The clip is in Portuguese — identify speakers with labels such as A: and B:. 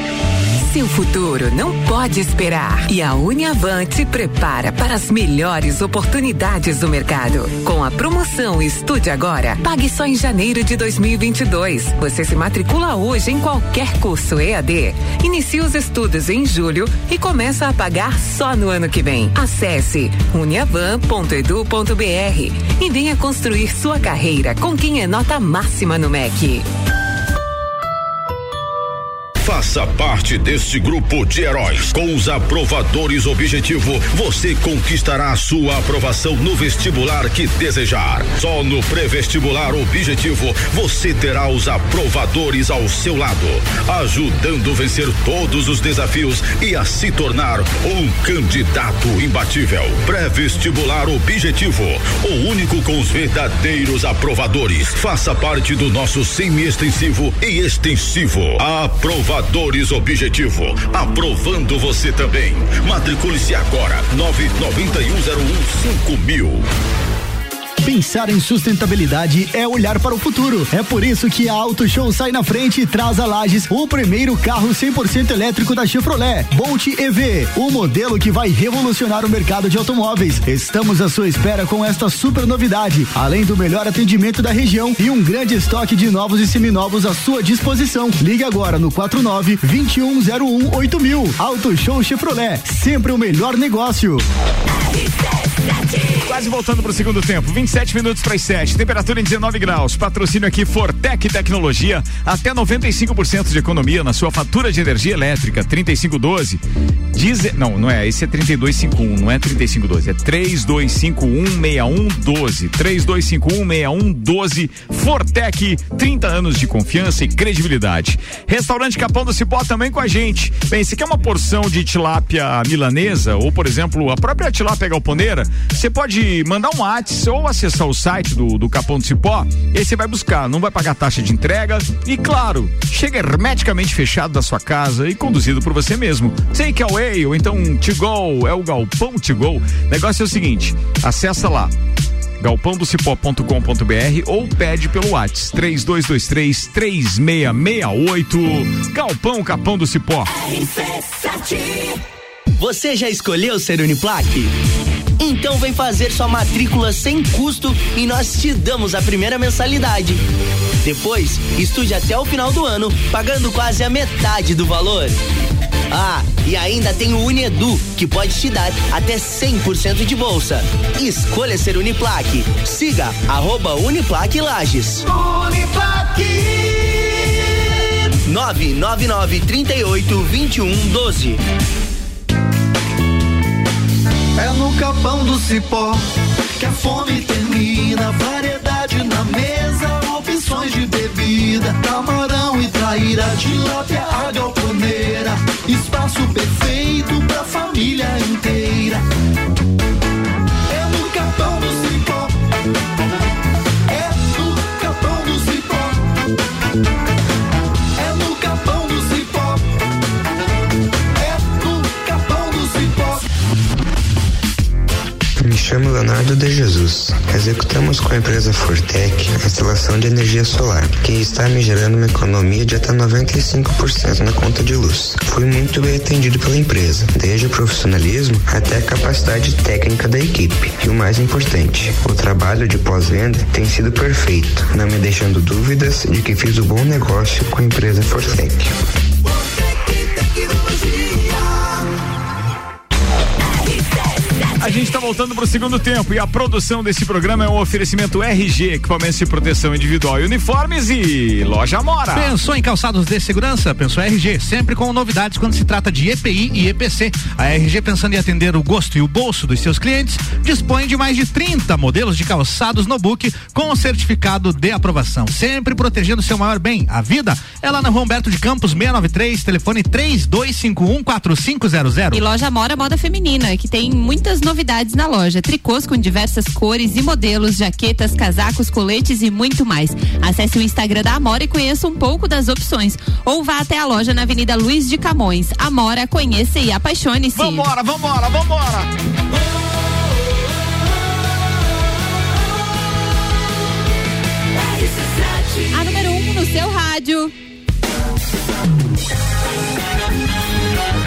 A: seu futuro não pode esperar e a Uniavan te prepara para as melhores oportunidades do mercado. Com a promoção Estude Agora, pague só em janeiro de 2022. Você se matricula hoje em qualquer curso EAD, inicia os estudos em julho e começa a pagar só no ano que vem. Acesse uniavan.edu.br e venha construir sua carreira com quem é nota máxima no MEC.
B: Faça parte deste grupo de heróis. Com os aprovadores Objetivo, você conquistará sua aprovação no vestibular que desejar. Só no pré-vestibular Objetivo, você terá os aprovadores ao seu lado, ajudando a vencer todos os desafios e a se tornar um candidato imbatível. Pré-vestibular Objetivo, o único com os verdadeiros aprovadores. Faça parte do nosso semi-extensivo e extensivo. Aprovadores Objetivo, aprovando você também. Matricule-se agora, nove noventa e um zero um cinco mil.
C: Pensar em sustentabilidade é olhar para o futuro. É por isso que a Auto Show sai na frente e traz a Lages o primeiro carro 100% elétrico da Chevrolet, Bolt EV, o modelo que vai revolucionar o mercado de automóveis. Estamos à sua espera com esta super novidade, além do melhor atendimento da região e um grande estoque de novos e seminovos à sua disposição. Ligue agora no 49 2101 8000. Auto Show Chevrolet, sempre o melhor negócio.
D: Quase voltando pro segundo tempo, 27 minutos para as 7, temperatura em 19 graus. Patrocínio aqui Fortec Tecnologia, até 95% de economia na sua fatura de energia elétrica, 3512. Diz, não, não é, esse é 3251, não é 3512, é 32516112. 32516112. Fortec, 30 anos de confiança e credibilidade. Restaurante Capão do Cipó também com a gente. Bem, você quer uma porção de tilápia milanesa ou, por exemplo, a própria tilápia galponeira? Você pode mandar um WhatsApp ou acessar o site do, do Capão do Cipó e você vai buscar, não vai pagar taxa de entrega e, claro, chega hermeticamente fechado da sua casa e conduzido por você mesmo. Take away ou então to go, é o Galpão to go. Negócio é o seguinte, acessa lá galpãodocipó.com.br ou pede pelo WhatsApp 3223 3668. Galpão Capão do Cipó.
E: Você já escolheu ser Uniplaque? Então vem fazer sua matrícula sem custo e nós te damos a primeira mensalidade. Depois, estude até o final do ano, pagando quase a metade do valor. Ah, e ainda tem o Unedu, que pode te dar até 100% de bolsa. Escolha ser Uniplaque. Siga arroba Uniplaque Lages. Uniplaque 999 38 21 12
F: Capão do cipó que a fome termina. Variedade na mesa, opções de bebida. Camarão e traíra, tilápia, a galponeira. Espaço perfeito pra família inteira.
G: Chamo Leonardo de Jesus. Executamos com a empresa Fortec a instalação de energia solar, que está me gerando uma economia de até 95% na conta de luz. Fui muito bem atendido pela empresa, desde o profissionalismo até a capacidade técnica da equipe. E o mais importante, o trabalho de pós-venda tem sido perfeito, não me deixando dúvidas de que fiz o bom negócio com a empresa Fortec.
D: Gente está voltando para o segundo tempo e a produção desse programa é um oferecimento RG, equipamentos de proteção individual e uniformes e loja Mora.
H: Pensou em calçados de segurança? Pensou RG, sempre com novidades quando se trata de EPI e EPC. A RG, pensando em atender o gosto e o bolso dos seus clientes, dispõe de mais de 30 modelos de calçados no book com o certificado de aprovação, sempre protegendo seu maior bem, a vida. É lá na Rua Humberto de Campos, 693, telefone 32514500.
I: E loja Mora Moda Feminina, que tem muitas novidades na loja. Tricôs com diversas cores e modelos, jaquetas, casacos, coletes e muito mais. Acesse o Instagram da Amora e conheça um pouco das opções. Ou vá até a loja na Avenida Luiz de Camões. Amora, conheça e apaixone-se.
D: Vambora, vambora, vambora!
I: A número 1 um no seu rádio.